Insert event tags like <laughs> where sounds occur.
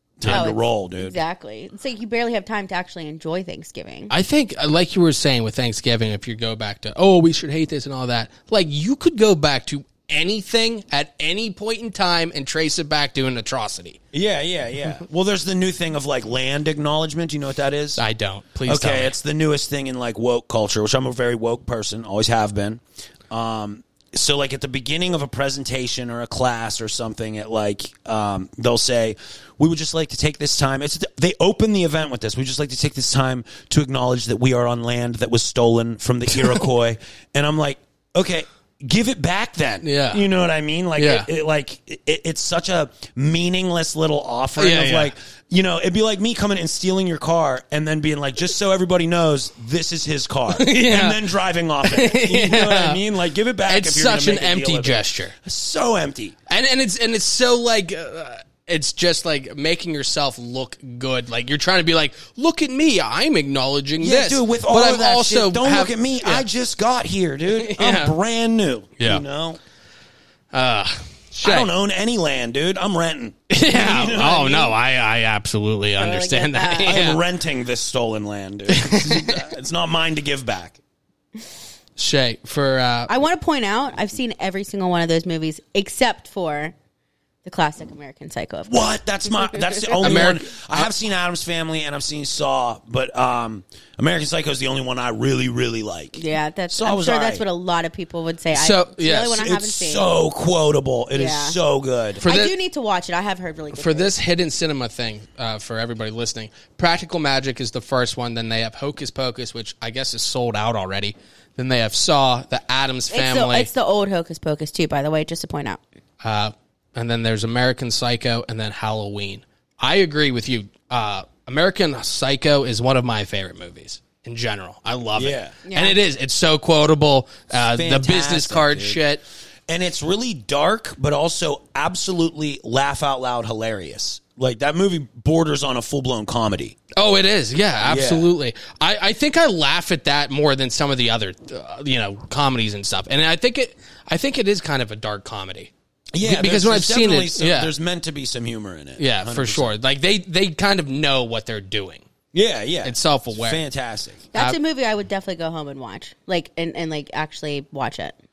Oh, time to it's- roll, dude. Exactly. It's like you barely have time to actually enjoy Thanksgiving. I think, uh, like you were saying with Thanksgiving, if you go back to, oh, we should hate this and all that, like you could go back to anything at any point in time and trace it back to an atrocity. Yeah, <laughs> yeah, yeah. well, there's the new thing of like land acknowledgement. You know what that is? I don't. Please okay, tell me. it's the newest thing in like woke culture, which I'm a very woke person, always have been. Um, so like at the beginning of a presentation or a class or something at like um, they'll say we would just like to take this time it's they open the event with this we just like to take this time to acknowledge that we are on land that was stolen from the <laughs> iroquois and i'm like okay give it back then Yeah. you know what i mean like Yeah. it, it- like it, it's such a meaningless little offering Yeah, of yeah. like you know it'd be like me coming and stealing your car and then being like just so everybody knows this is <laughs> his car and then driving off it you know what i Yeah. mean like give it back It's if you're gonna such an make a deal empty of it. gesture. So empty. and and it's and it's so like uh, it's just like making yourself look good. Like you're trying to be like, look at me, I'm acknowledging Yeah, this, dude. With But all I'm of that shit, don't have- look at me. Yeah. I just got <laughs> here, dude. Yeah. I'm brand new. Yeah. Ah, You know, Shay. I don't own any land, dude. I'm <laughs> renting. Yeah. You know what oh I mean? no, I I absolutely understand get that. <laughs> that. I am Yeah. renting this stolen land, dude. it's not mine to give back. Shay for uh, I want to point out I've seen every single one of those movies except for the classic American Psycho. of course. What? That's my. That's the only America- one. I have seen Adam's Family and I've seen Saw, but um, American Psycho is the only one I really, really like. Yeah, that's. So I I'm was sure all that's right. what a lot of people would say. So, I, it's the yes, only one I haven't It's seen. so quotable. It is Yeah. so good. for I thi- do need to watch it. I have heard really good. for this hidden cinema thing uh, for everybody listening. Practical Magic is the first one. Then they have Hocus Pocus, which I guess is sold out already. Then they have Saw, The Adams it's Family. the, it's the old Hocus Pocus too, by the way, just to point out. Uh, and then there's American Psycho and then Halloween. I agree with you. Uh, American Psycho is one of my favorite movies in general. I love Yeah. it. And it is. It's so quotable. Uh, the fantastic, business card dude. shit. and it's really dark, but also absolutely laugh out loud hilarious. Like that movie borders on a full blown comedy. Oh, it is. Yeah, absolutely. I, I think I laugh at that more than some of the other, uh, you know, comedies and stuff. And I think it, I think it is kind of a dark comedy. Yeah, because there's- when there's I've seen definitely it- some- yeah. there's meant to be some humor in it. Yeah, for 100%. sure. Like they, they kind of know what they're doing. Yeah, yeah, It's self-aware. fantastic. That's Uh, a movie I would definitely go home and watch, like and, and like actually watch it.